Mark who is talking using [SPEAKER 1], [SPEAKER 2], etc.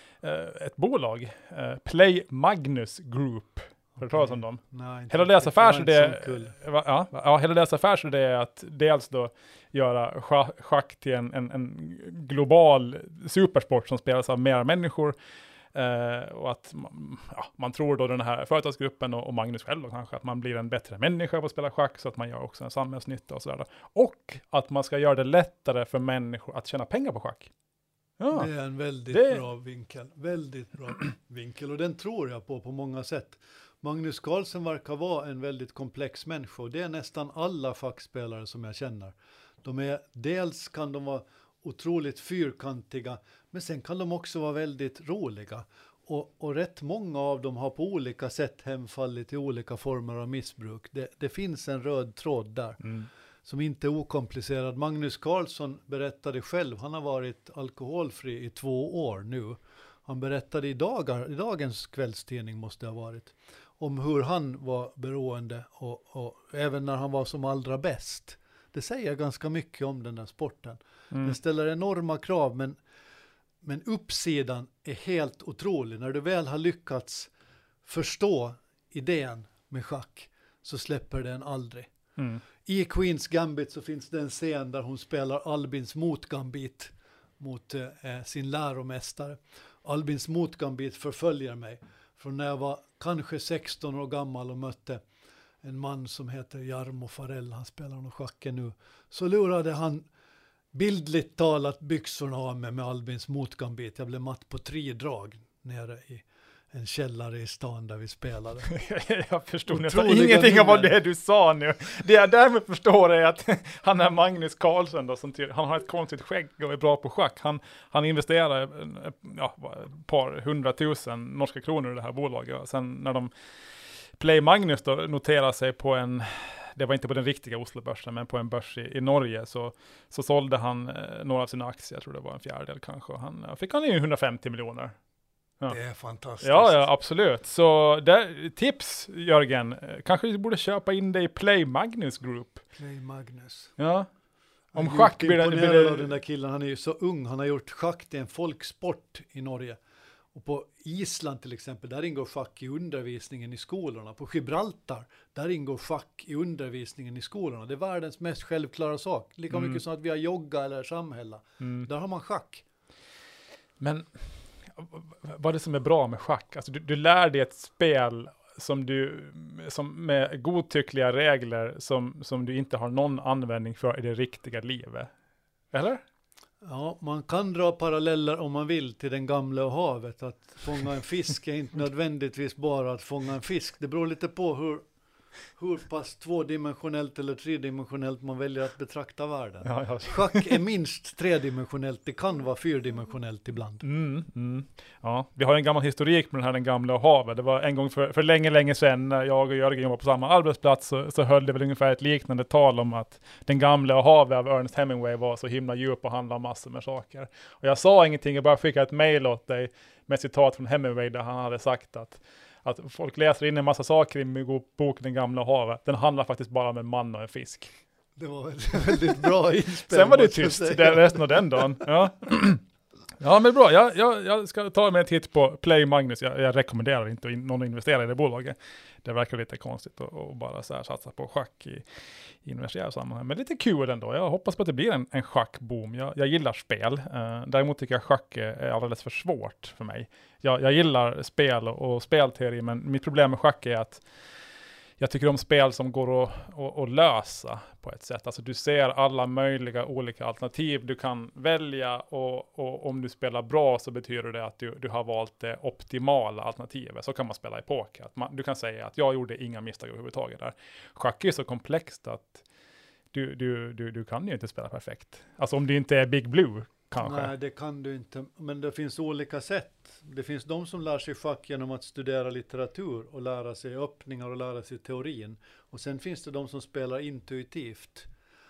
[SPEAKER 1] eh, ett bolag, eh, Play Magnus Group. Har du talas om dem?
[SPEAKER 2] Nej,
[SPEAKER 1] Hela deras affärsidé, ja, ja, hela deras affärsidé är att dels då göra scha- schack till en, en, en global supersport som spelas av mera människor. Eh, och att man, ja, man tror då den här företagsgruppen och, och Magnus själv då kanske att man blir en bättre människa av att spela schack så att man gör också en samhällsnytta och sådär. Och att man ska göra det lättare för människor att tjäna pengar på schack. Ja,
[SPEAKER 2] Det är en väldigt
[SPEAKER 1] Det-
[SPEAKER 2] bra vinkel. Väldigt bra vinkel och den tror jag på på många sätt. Magnus Carlsen verkar vara en väldigt komplex människa och det är nästan alla schackspelare som jag känner. De är, dels kan de vara otroligt fyrkantiga, men sen kan de också vara väldigt roliga. Och, och rätt många av dem har på olika sätt hemfallit till olika former av missbruk. Det, det finns en röd tråd där
[SPEAKER 1] mm.
[SPEAKER 2] som inte är okomplicerad. Magnus Carlsson berättade själv, han har varit alkoholfri i två år nu. Han berättade i, dagar, i dagens kvällstidning måste det ha varit, om hur han var beroende och, och även när han var som allra bäst. Det säger ganska mycket om den där sporten.
[SPEAKER 1] Mm.
[SPEAKER 2] Den ställer enorma krav, men, men uppsidan är helt otrolig. När du väl har lyckats förstå idén med schack så släpper den aldrig.
[SPEAKER 1] Mm.
[SPEAKER 2] I Queens Gambit så finns det en scen där hon spelar Albins motgambit mot eh, sin läromästare. Albins motgambit förföljer mig från när jag var kanske 16 år gammal och mötte en man som heter Jarmo Farell, han spelar nog schacken nu. Så lurade han bildligt talat byxorna av mig med Albins motgambit. Jag blev matt på tre drag nere i en källare i stan där vi spelade.
[SPEAKER 1] jag förstod nästan ingenting av vad det du sa nu. Det jag därmed förstår är att han är Magnus Carlsen då, som ty- han har ett konstigt skägg och är bra på schack. Han, han investerar ja, ett par hundratusen norska kronor i det här bolaget. Och sen när de Play Magnus då noterar sig på en, det var inte på den riktiga Oslobörsen, men på en börs i, i Norge, så, så sålde han eh, några av sina aktier, jag tror det var en fjärdedel kanske, och han fick han in 150 miljoner. Ja.
[SPEAKER 2] Det är fantastiskt.
[SPEAKER 1] Ja, ja, absolut. Så där, tips Jörgen, kanske du borde köpa in dig i Play Magnus Group.
[SPEAKER 2] Play Magnus.
[SPEAKER 1] Ja. Om
[SPEAKER 2] Jag är
[SPEAKER 1] schack blir det- blir det-
[SPEAKER 2] av den där killen, han är ju så ung, han har gjort schack till en folksport i Norge. Och på Island till exempel, där ingår schack i undervisningen i skolorna. På Gibraltar, där ingår schack i undervisningen i skolorna. Det är världens mest självklara sak. Lika
[SPEAKER 1] Mm.
[SPEAKER 2] mycket som att vi har jogga eller samhälla.
[SPEAKER 1] Mm.
[SPEAKER 2] Där har man schack.
[SPEAKER 1] Men vad är det som är bra med schack? Alltså du, du lär dig ett spel som du, som med godtyckliga regler som, som du inte har någon användning för i det riktiga livet. Eller?
[SPEAKER 2] Ja, man kan dra paralleller om man vill till den gamla och havet. Att fånga en fisk är inte nödvändigtvis bara att fånga en fisk. Det beror lite på hur, hur pass tvådimensionellt eller tredimensionellt man väljer att betrakta världen.
[SPEAKER 1] Ja, ja.
[SPEAKER 2] Schack är minst tredimensionellt, det kan vara fyrdimensionellt ibland.
[SPEAKER 1] Mm, mm. Ja, vi har en gammal historik med den här Den gamla havet. Det var en gång för, för länge, länge sedan när jag och Jörgen jobbade på samma arbetsplats så, så höll det väl ungefär ett liknande tal om att Den gamla havet av Ernest Hemingway var så himla djup och handlade om massor med saker. Och jag sa ingenting, jag bara skickade ett mail åt dig med citat från Hemingway där han hade sagt att att folk läser in en massa saker i min bok Den gamla havet. Den handlar faktiskt bara om en man och en fisk.
[SPEAKER 2] Det var väldigt bra inspel.
[SPEAKER 1] Sen var det tyst den, resten av den dagen. Ja. Ja men bra, jag, jag, jag ska ta mig en titt på Play Magnus. Jag, jag rekommenderar inte någon att investera i det bolaget. Det verkar lite konstigt att bara så här satsa på schack i, i universitära sammanhang. Men lite kul ändå. Jag hoppas på att det blir en, en schackboom. Jag, jag gillar spel. Uh, däremot tycker jag schack är alldeles för svårt för mig. Jag, jag gillar spel och, och spelteori, men mitt problem med schack är att jag tycker om spel som går att, att, att, lösa på ett sätt. Alltså du ser alla möjliga olika alternativ du kan välja och, och, om du spelar bra så betyder det att du, du har valt det optimala alternativet. Så kan man spela i poker. Att man, du kan säga att jag gjorde inga misstag överhuvudtaget där. Schack är så komplext att du, du, du, du kan ju inte spela perfekt. Alltså om du inte är Big Blue Kanske.
[SPEAKER 2] Nej, det kan du inte. Men det finns olika sätt. Det finns de som lär sig schack genom att studera litteratur och lära sig öppningar och lära sig teorin. Och sen finns det de som spelar intuitivt.